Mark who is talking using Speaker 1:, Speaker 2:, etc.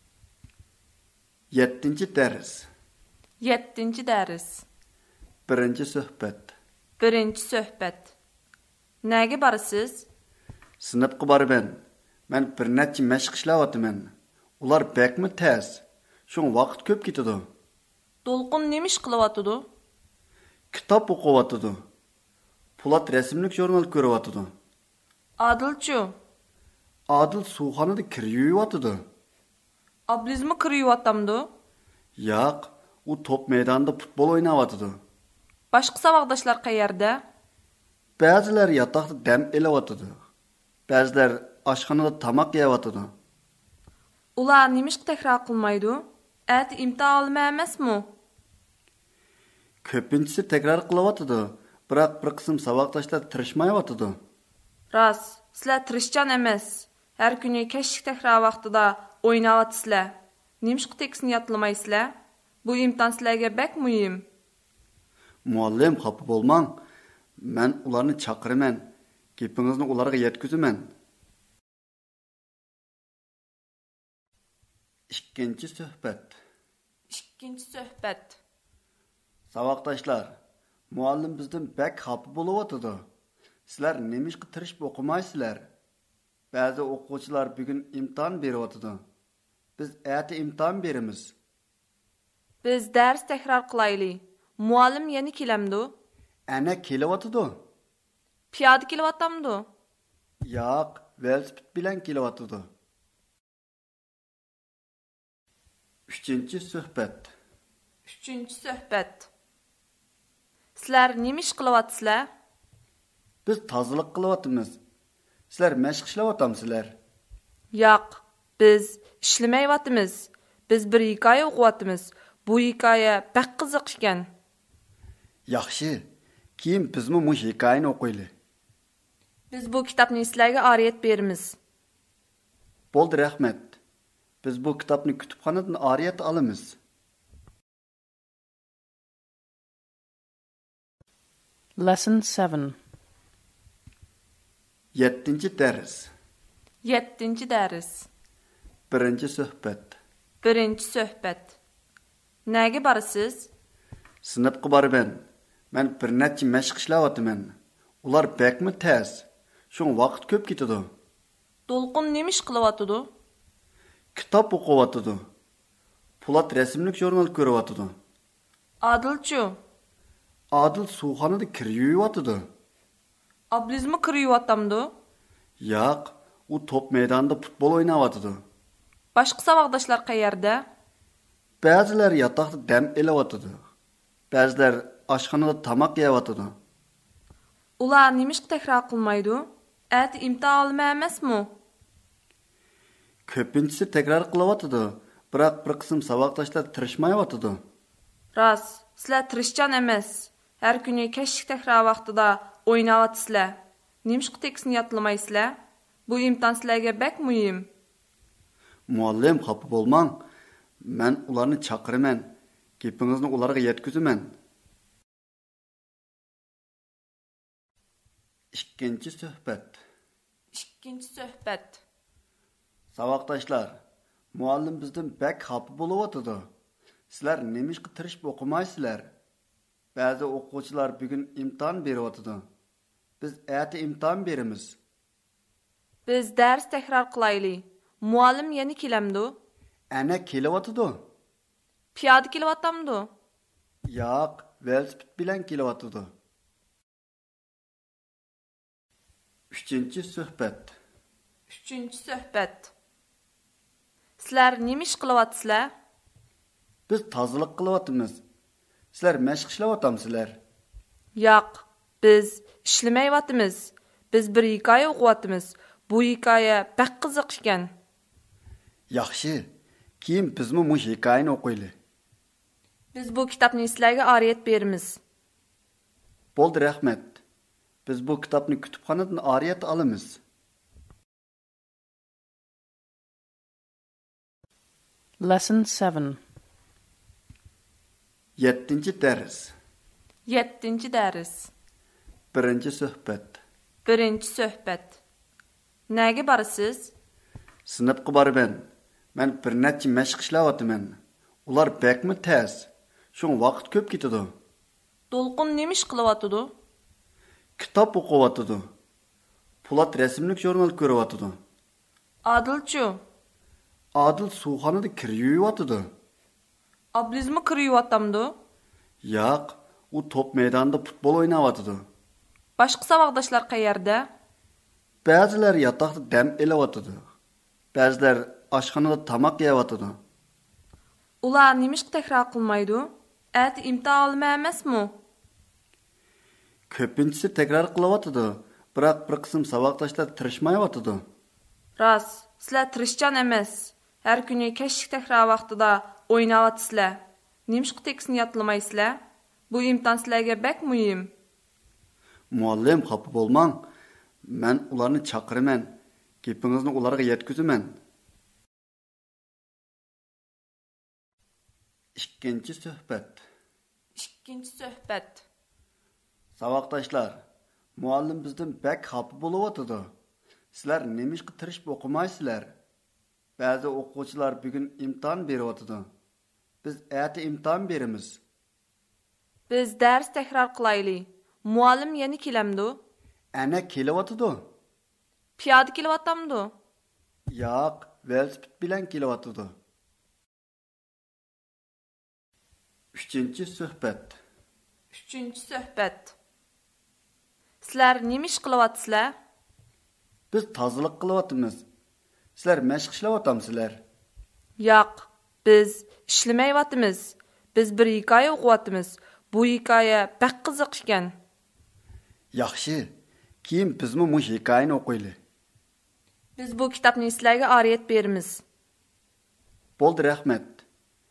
Speaker 1: 7-ci dərs.
Speaker 2: 7-ci dərs.
Speaker 1: 1-ci söhbət.
Speaker 2: 1-ci söhbət. Nəyə barısız?
Speaker 1: Sinifqa barıbən. Mən bir neçə məşq işləyatıman. Ular bəkmi təz. Şun vaxt köp ketidu.
Speaker 2: Dolqun nəmiş qılıvatıdı?
Speaker 1: Kitab oqıvatıdu. Polat rəsmlik jurnal görüvatıdu.
Speaker 2: Adılçu,
Speaker 1: Adil suxanada kir yuyuvatıdu.
Speaker 2: ablizmi kırıyıvatamdı?
Speaker 1: Yaq, u top meydanında futbol oynavatıdu.
Speaker 2: Başqa savaqdaşlar qayerdə?
Speaker 1: Bəzilər yataqda dəm eləvatıdu. Bəzilər aşxanada tamaq yeyavatıdu.
Speaker 2: Ular nəmiş təkrar qılmaydı? Ət imtahan məməsmi?
Speaker 1: Köpüncüsü təkrar qılavatıdu. Biroq bir qism savaqdaşlar tirishmayavatıdu.
Speaker 2: Raz, sizlər tirişcan emas. Hər günü kəşik təkrar vaxtında oynavatsızlar. Nəmiş teksini yatılmaysızlar? Bu imtahan sizlərə bək mühim.
Speaker 1: Muallim xafa bo'lmang. Men ularni chaqiraman. Gepingizni ularga yetkazaman. 2-chi suhbat.
Speaker 2: İkinci söhbət.
Speaker 1: Savoqdoshlar, muallim bizdan bak xafa bo'lib o'tadi. Sizlar nimishqa tirishib o'qimaysizlar? Ba'zi o'quvchilar bugun imtihon berib o'tadi. Biz erta imtihon beramiz.
Speaker 2: Biz dərs təkrar qılaylı. Muallim yeni kiləmdi.
Speaker 1: Ana kelib o'tadi.
Speaker 2: Piyada kiləvatamdı.
Speaker 1: Yo'q, velosiped bilan kelib o'tadi. 3-chi suhbat.
Speaker 2: Üçüncü söhbət. Sizlər nimiş qılıvatsızlar?
Speaker 1: Biz tozalik qilyapmiz. Sizlar mashq ishlayapsizlar.
Speaker 2: Yoq, biz işləməyətimiz. Biz bir hekayə oxuyatımız. Bu hekayə bək qızıq ikən.
Speaker 1: Yaxshi. Keyin bizmi bu hikoyani o'qiylik.
Speaker 2: Biz bu kitabni sizlərə ariyət verimiz.
Speaker 1: Bo'ldi, rahmat. Biz bu kitobni kutubxonadan oriyat olamiz.
Speaker 3: Lesson 7
Speaker 1: 7-chi dars.
Speaker 2: 7-ci dərs.
Speaker 1: 1-chi suhbat.
Speaker 2: 1-ci söhbət. Nəyə barısız?
Speaker 1: Sinfga boraman. Men bir necha mashq ishlayapman. Ular bakmi tez. Shun vaqt ko'p ketadi.
Speaker 2: Dolqun nimiş qılıvatıdı?
Speaker 1: Kitob o'qiyotidi. Polat rasmlik jurnal ko'ryotidi.
Speaker 2: Adılçu,
Speaker 1: Adil suvxonada kir yuyotidi.
Speaker 2: ablizmi qırıyıvatamdı?
Speaker 1: Yo'q, u top maydonida futbol o'ynayotidi.
Speaker 2: Başqa savaqdaşlar qayerdə?
Speaker 1: Bəziləri yataqda dəm eləyotıdı. Bəziləri aşxanada tamaq yeyotıdı.
Speaker 2: Ular nimiş təkrar qılmaydı? Ət imtahan məməsmi?
Speaker 1: Köpüncüsü təkrar qılayotıdı. Biroq bir qism savaqdaşlar tirishmayotıdı.
Speaker 2: Raz, sizlər tirişcan emas. Hər günü kəşik təkrar vaxtında oynavatsızlar. Nimşq teksini yatılmaysızlar. Bu imtahan sizlərə bək mühim.
Speaker 1: Muallim xafa bo'lmang. Men ularni chaqiraman. Gepingizni ularga yetkazaman. 2-chi suhbat.
Speaker 2: İkinci söhbət.
Speaker 1: Savaqdaşlar, muallim bizdan bək xafa bo'lib o'tadi. Sizlar nimishqa tirishib o'qimaysizlar? Ba'zi o'quvchilar bugun imtihon berib o'tadi. Biz erta imtihon beramiz.
Speaker 2: Biz dərs təkrar qılaylı. Muallim yeni kiləmdi.
Speaker 1: Ana kelib o'tadi.
Speaker 2: Piyada kilvatamdı.
Speaker 1: Yo'q, velosiped bilan kelib o'tadi. 3-chi suhbat.
Speaker 2: Üçüncü söhbət. Sizlər nimiş qılavatsızlar?
Speaker 1: Biz tozalik qilyapmiz. Sizlar mashq ishlayapsizlar.
Speaker 2: Yoq, biz işləməyətimiz. Biz bir hekayə oxuyatımız. Bu hekayə bək qızıq ikən.
Speaker 1: Yaxshi. Keyin bizmi bu hikoyani o'qiylik.
Speaker 2: Biz bu kitabni sizlarga ariyat berimiz.
Speaker 1: Bo'ldi, rahmat. Biz bu kitobni kutubxonadan oriyat olamiz.
Speaker 3: Lesson 7
Speaker 1: 7-chi dars.
Speaker 2: 7-ci dərs.
Speaker 1: 1-chi suhbat.
Speaker 2: 1-ci söhbət. Nəyə barısız?
Speaker 1: Сыныпқа барыбен. Мен бір нәтче мәшқ ішләватымын. Улар бәкме тәз. Шуң вақыт көп кетеді.
Speaker 2: Dolqun nemish qilyotidi
Speaker 1: Кітап оқыватыды. Пулат рәсімлік журнал көріватыды.
Speaker 2: adilchu
Speaker 1: Адыл суханыды кір юйватыды.
Speaker 2: oblizmi kiriyotdamdu
Speaker 1: Яқ, у топ мейданда футбол ойнаватыды.
Speaker 2: boshqa saboqdoshlar qayerda
Speaker 1: Бәзілер ятақты дәм елаватыды. Бәзілер ашханада тамақ яватыды.
Speaker 2: ular nemish takror qilmaydi at imtihon olma emasmi
Speaker 1: Көпіншісі тәкрар қылаватыды. Бірақ бір қысым сабақташтар тырышмайватыды.
Speaker 2: rost sizlar tirishchan emas har kuni kashlik takror vaqtida o'ynayotisizlar nimshq tekisini yodlamaysizlar bu imtihon sizlarga bak muhim
Speaker 1: Muallim xafa bo'lmang. Men ularni chaqiraman. Gepingizni ularga yetkazaman. Ikkinchi suhbat.
Speaker 2: ikkinchi suhbat
Speaker 1: Сабақташлар, muallim bizdan bak xafa bo'layotdi. Sizlar nimishqa tirishib o'qimaysizlar? Ba'zi o'quvchilar bugun imtihon beryotdi. Biz erta imtihon beramiz.
Speaker 2: biz dars takror qilaylik muallim yana kelamdu
Speaker 1: Ana kelyotdi.
Speaker 2: piyoda kelyotdamdu
Speaker 1: Yo'q, velosiped bilan kelyotdi. 3-chi suhbat.
Speaker 2: uchinchi suhbat sizlar nima ish qilyapsizlar
Speaker 1: Biz tozalik qilyapmiz. Sizlar mashq ishlayapsizlar.
Speaker 2: yo'q biz ishlamayotimiz biz bir hikoya o'qiyotimiz bu hikoya baq qiziq ekan
Speaker 1: Yaxshi. Keyin bizmi bu hikoyani o'qiylik.
Speaker 2: biz bu kitobni sizlarga oriyat beramiz
Speaker 1: Bo'ldi, rahmat.